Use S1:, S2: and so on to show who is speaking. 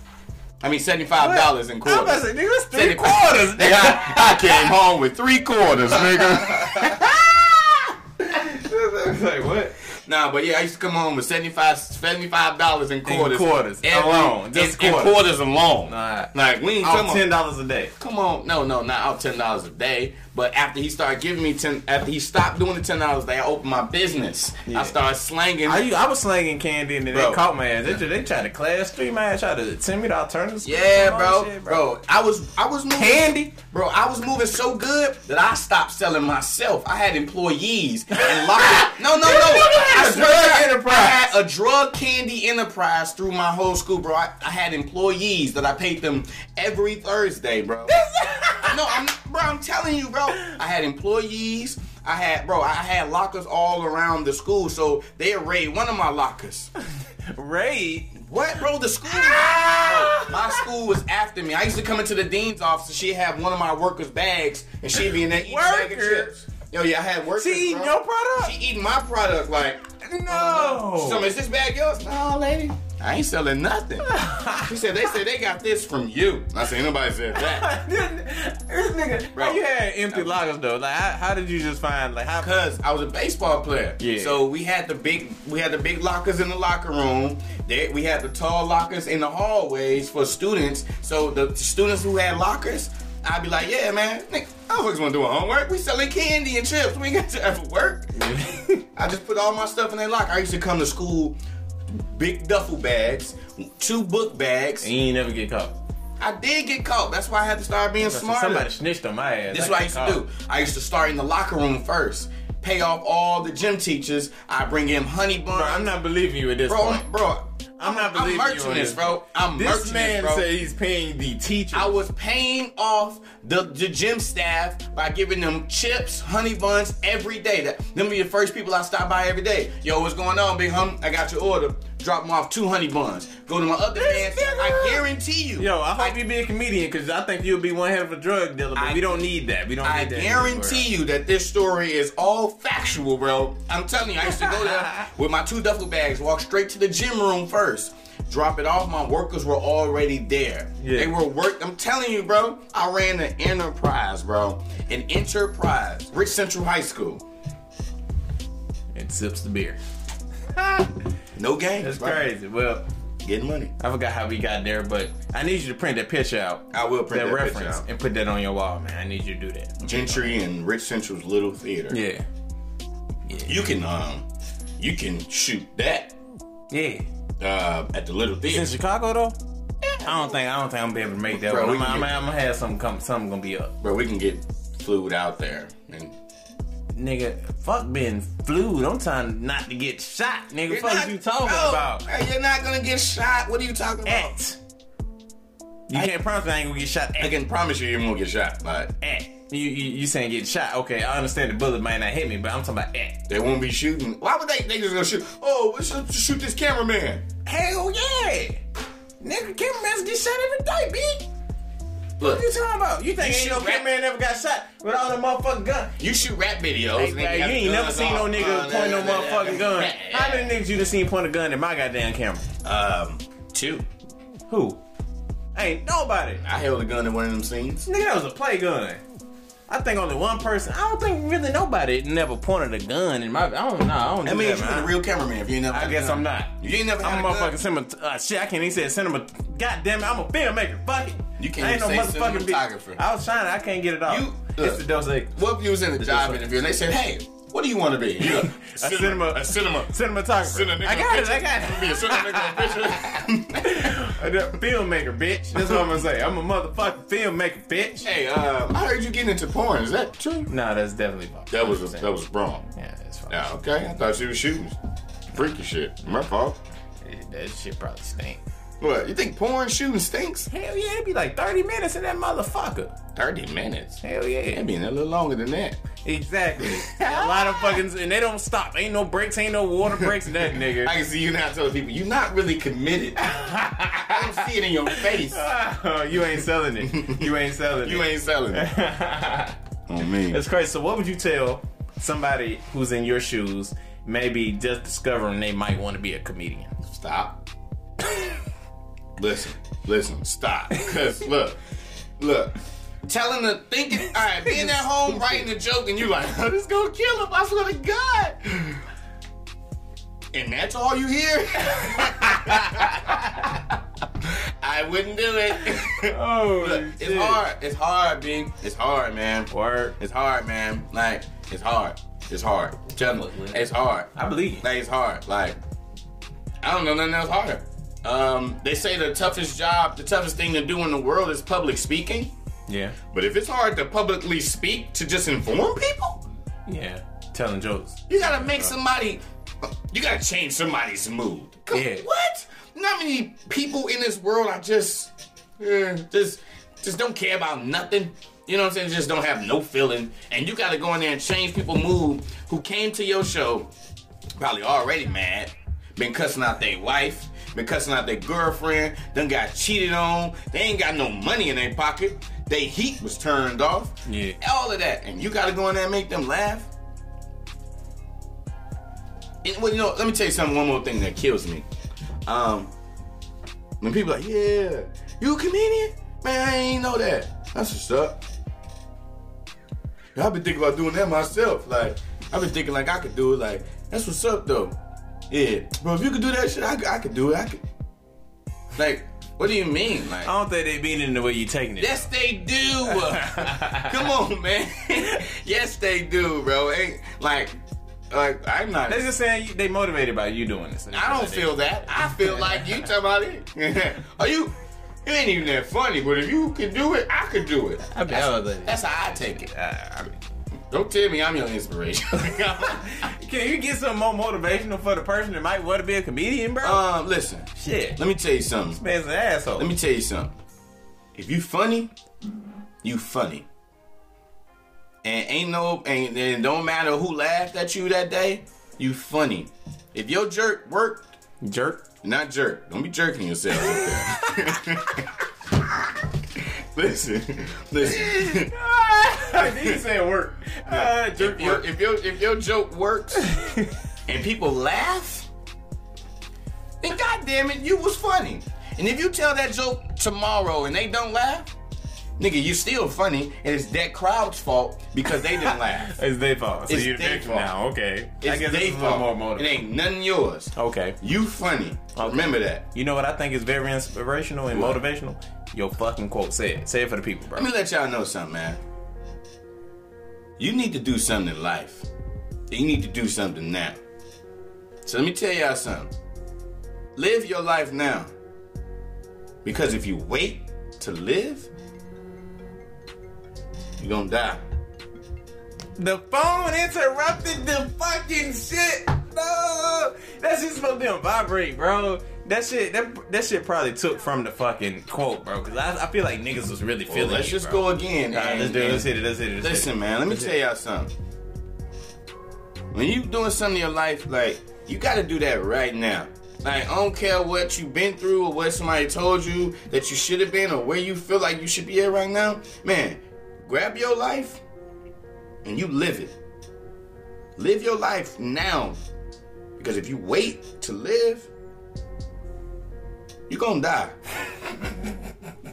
S1: I mean, 75 dollars in quarters.
S2: I was about to say, nigga, that's three
S1: Said it-
S2: quarters.
S1: Nigga, I, I came home with three quarters, nigga.
S2: like what?
S1: nah, but yeah, I used to come home with 75 dollars in quarters.
S2: quarters alone, just
S1: in, in
S2: quarters.
S1: quarters alone.
S2: Alright.
S1: Like we ain't
S2: Oh,
S1: come
S2: ten
S1: on.
S2: dollars a day.
S1: Come on, no, no, not out ten dollars a day. But after he started giving me ten, after he stopped doing the ten dollars a day, I opened my business.
S2: Yeah.
S1: I started slanging.
S2: I, I was slanging candy and then
S1: Bro.
S2: they caught my ass. They, they tried to class three my ass, tried to send me to alternative school.
S1: yeah,
S2: and all
S1: bro,
S2: that shit,
S1: bro, I was, I was moving,
S2: Candy?
S1: bro. I was moving so good that I stopped selling myself. I had employees and locked. no, no, no. I
S2: a
S1: swear
S2: drug
S1: to God,
S2: enterprise.
S1: I had a drug candy enterprise through my whole school, bro. I, I had employees that I paid them every Thursday, bro. no, I'm bro. I'm telling you, bro. I had employees. I had, bro. I had lockers all around the school, so they raided one of my lockers.
S2: Raid.
S1: What, bro? The school?
S2: Ah!
S1: Bro, my school was after me. I used to come into the dean's office and she'd have one of my workers' bags and she'd be in there eating bag of
S2: Workers?
S1: chips. Yo, yeah, I had workers.
S2: She eating
S1: bro.
S2: your product?
S1: She eating my product. Like,
S2: No.
S1: some is this bag yours? No, lady. I I ain't selling nothing. She said, they said they got this from you. I said, nobody said that.
S2: this nigga,
S1: Bro.
S2: how you had empty lockers though? Like, how, how did you just find like how?
S1: Cause I was a baseball player.
S2: Yeah.
S1: So we had the big we had the big lockers in the locker room. There we had the tall lockers in the hallways for students. So the students who had lockers, I'd be like, yeah, man, nigga, I was gonna do homework. We selling candy and chips. We ain't got to ever work. I just put all my stuff in that locker. I used to come to school, big duffel bags, two book bags.
S2: And you ain't never get caught.
S1: I did get caught. That's why I had to start being smart.
S2: Somebody snitched on my ass.
S1: This is what I used
S2: got
S1: to do.
S2: caught.
S1: I used to start in the locker room first, pay off all the gym teachers. I bring in honey buns.
S2: Bro, I'm not believing you at this
S1: bro,
S2: point.
S1: bro.
S2: I'm not
S1: I'm
S2: believing you
S1: merching
S2: on
S1: this,
S2: this,
S1: bro. I'm
S2: this
S1: merching
S2: man
S1: this, bro.
S2: said he's paying the teacher.
S1: I was paying off the, the gym staff by giving them chips, honey buns every day. That them were the first people I stopped by every day. Yo, what's going on, big hum? I got your order. Drop them off two honey buns. Go to my other man. I
S2: nigga-
S1: guarantee you.
S2: Yo, I hope you be a comedian because I think you'll be one hell of a drug dealer. But
S1: I-
S2: we don't need that. We don't.
S1: I
S2: need that in this world.
S1: guarantee you that this story is all factual, bro. I'm telling you, I used to go there with my two duffel bags, walk straight to the gym room first, drop it off. My workers were already there.
S2: Yeah.
S1: They were work. I'm telling you, bro. I ran an enterprise, bro. An enterprise. Rich Central High School.
S2: It sips the beer.
S1: No games,
S2: That's
S1: bro.
S2: crazy. Well,
S1: Getting money.
S2: I forgot how we got there, but I need you to print that picture out.
S1: I will print that picture
S2: reference
S1: out.
S2: and put that on your wall, man. I need you to do that.
S1: Gentry and Rich Central's little theater.
S2: Yeah.
S1: You can um, you can shoot that
S2: Yeah.
S1: uh at the little theater.
S2: In Chicago though, I don't think I don't think I'm gonna be able to make that.
S1: Bro,
S2: one.
S1: we
S2: I'm,
S1: can
S2: I'm,
S1: get-
S2: I'm gonna have some come. Something gonna be up,
S1: Bro, we can get flued out there and
S2: nigga. Fuck being flued. I'm trying not to get shot, nigga.
S1: You're
S2: fuck
S1: not-
S2: you talking
S1: No,
S2: about?
S1: hey, You're not gonna get shot. What are you talking about?
S2: At. You can't promise me I ain't gonna get shot. At.
S1: I can promise you, you won't get shot. But
S2: at. You, you you saying get shot? Okay, I understand the bullet might not hit me, but I'm talking about at.
S1: they won't be shooting. Why would they? They just gonna shoot? Oh, we should shoot this cameraman.
S2: Hell yeah, nigga, cameramans get shot every day, bitch.
S1: Look,
S2: What you talking about? You think
S1: You
S2: ain't no
S1: shoot rap-
S2: cameraman ever got shot with all the motherfucking gun?
S1: you shoot rap videos.
S2: Hey,
S1: and
S2: bro,
S1: they
S2: you
S1: got
S2: ain't never
S1: guns Oh,
S2: seen no
S1: off.
S2: nigga point no motherfucking gun. How many niggas you done seen point a gun at my goddamn camera?
S1: Um, two.
S2: Who? Ain't nobody.
S1: I held a gun in one of them scenes.
S2: Nigga, that was a play gun. I think only one person. I don't think really nobody never pointed a gun in my. I don't know. I don't.
S1: That
S2: do
S1: means you're
S2: man.
S1: the real cameraman. If you ain't never,
S2: I
S1: had a
S2: guess
S1: gun.
S2: I'm not.
S1: You ain't never.
S2: I'm
S1: had
S2: a
S1: gun.
S2: motherfucking cinema. Uh, shit, I can't even say a cinema. God damn it, I'm a filmmaker. Fuck it.
S1: You can't
S2: I ain't
S1: even
S2: no
S1: say
S2: motherfucking
S1: cinematographer.
S2: bitch. I was trying. I can't get it off.
S1: You-
S2: it's the Dos Equis.
S1: What if you was in a job
S2: one.
S1: interview and they said, "Hey, what do you want to be?" You go,
S2: A cinema.
S1: A cinema.
S2: Cinematographer.
S1: Cinema nigga
S2: I got
S1: in
S2: it.
S1: the
S2: I got
S1: Be a
S2: it.
S1: cinema nigga in the picture.
S2: A filmmaker, bitch. That's what I'm gonna say. I'm a motherfucking filmmaker, bitch.
S1: Hey, uh, I heard you getting into porn. Is that true?
S2: Nah, that's definitely false.
S1: That was that was wrong.
S2: Yeah, that's false.
S1: Yeah, okay. I thought she was shooting. Freaky shit. My fault.
S2: Yeah, That shit probably stink.
S1: What? You think porn shooting stinks?
S2: Hell yeah, it'd be like 30 minutes in that motherfucker.
S1: Thirty minutes.
S2: Hell yeah.
S1: I mean, a little longer than that.
S2: Exactly. a lot of fucking, and they don't stop. Ain't no breaks, ain't no water breaks, nothing, nigga.
S1: I can see you now telling people you're not really committed. I can see it in your face.
S2: Oh, you ain't selling it. You ain't selling
S1: You
S2: it.
S1: ain't selling it. On me.
S2: That's crazy. So, what would you tell somebody who's in your shoes, maybe just discovering they might want to be a comedian?
S1: Stop. listen, listen, stop. Cause look, look. Telling the thinking, all right, being at home writing a joke, and you like, oh, this gonna kill him. I swear to God. And that's all you hear. I wouldn't do it.
S2: Oh,
S1: Look, it's hard. It's hard, being. It's hard, man.
S2: Word.
S1: It's hard, man. Like, it's hard. It's hard. Tell me, it's hard.
S2: I believe.
S1: Like it's hard. Like I don't know nothing else harder. Um, they say the toughest job, the toughest thing to do in the world is public speaking.
S2: yeah.
S1: But if it's hard to publicly speak to just inform people,
S2: Yeah. Telling jokes.
S1: you gotta make somebody, you gotta change somebody's mood. Come-
S2: Yeah.
S1: What? Not many people in this world are just, eh, just, just don't care about nothing. You know what I'm saying? Just don't have no feeling. And you gotta go in there and change people's mood who came to your show probably already mad, been cussing out their wife, been cussing out their girlfriend, done got cheated on, they ain't got no money in their pocket, they heat was turned off,
S2: Yeah.
S1: all of that, and you gotta go in there and make them laugh. And, well, you know, let me tell you something. One more thing that kills me. Um, When people like, yeah, you a comedian? Man, I ain't know that. That's what's up. I've been thinking about doing that myself. Like, I've been thinking like I could do it. Like, that's what's up though. Yeah, bro. If you could do that shit, I, could- I could do it. I could. Like, what do you mean? Like,
S2: I don't think they mean it in the way you taking it.
S1: Yes, they do. Come on, man. yes, they do, bro. Ain't like, like I'm not.
S2: They're just saying you- they motivated by you doing this.
S1: I don't feel that. I feel like you talking about it. Are you? You ain't even that funny, but if you could do it, I could do it.
S2: I mean, I don't think-
S1: That's how I take it.
S2: Uh, I mean,
S1: Don't tell me I'm your inspiration.
S2: Can you get some more motivational for the person that might want to be a comedian, bro?
S1: um, listen.
S2: Shit,
S1: Let me tell you something.
S2: man's an asshole.
S1: Let me tell you something. If you funny, you funny. And ain't no and, and don't matter who laughed at you that day, you funny. If your jerk worked,
S2: jerk.
S1: not jerk. Don't be jerking yourself out there. listen,
S2: you
S1: listen.
S2: Ah, said work. Uh, jerk
S1: If your,
S2: work.
S1: if your if your joke works and people laugh, then god damn it, you was funny. And if you tell that joke tomorrow and they don't laugh, nigga, you still funny, and it's that crowd's fault because they didn't laugh.
S2: It's their fault. So
S1: It's
S2: you're
S1: their
S2: victim
S1: fault.
S2: now. Okay.
S1: It's
S2: I guess
S1: their
S2: this is a little
S1: fault.
S2: more
S1: it
S2: motivating. Oh.
S1: ain't nothing yours.
S2: Okay.
S1: You funny. Remember that.
S2: You know what I think is very inspirational and motivational? Your fucking quote. Say it. Say it for the people, bro.
S1: Let me let y'all know something, man. You need to do something in life. You need to do something now. So let me tell y'all something. Live your life now. Because if you wait to live, you're gonna die.
S2: The phone interrupted the fucking shit. No, that shit's supposed to vibrate, bro. That shit, that that shit probably took from the fucking quote, bro. Cause I, I feel like niggas was really
S1: Well,
S2: feeling.
S1: let's
S2: you,
S1: just
S2: bro.
S1: go again.
S2: All right,
S1: and-
S2: let's do it.
S1: and-
S2: Let's hit it. Let's hit it. let's hit
S1: Listen,
S2: it.
S1: man, let me
S2: Let's
S1: tell
S2: hit it.
S1: y'all something. When you doing something in your life, like you gotta do that right now. Like I don't care what you've been through or what somebody told you that you should have been or where you feel like you should be at right now, man. Grab your life and you live it. Live your life now, because if you wait to live, you're gonna die.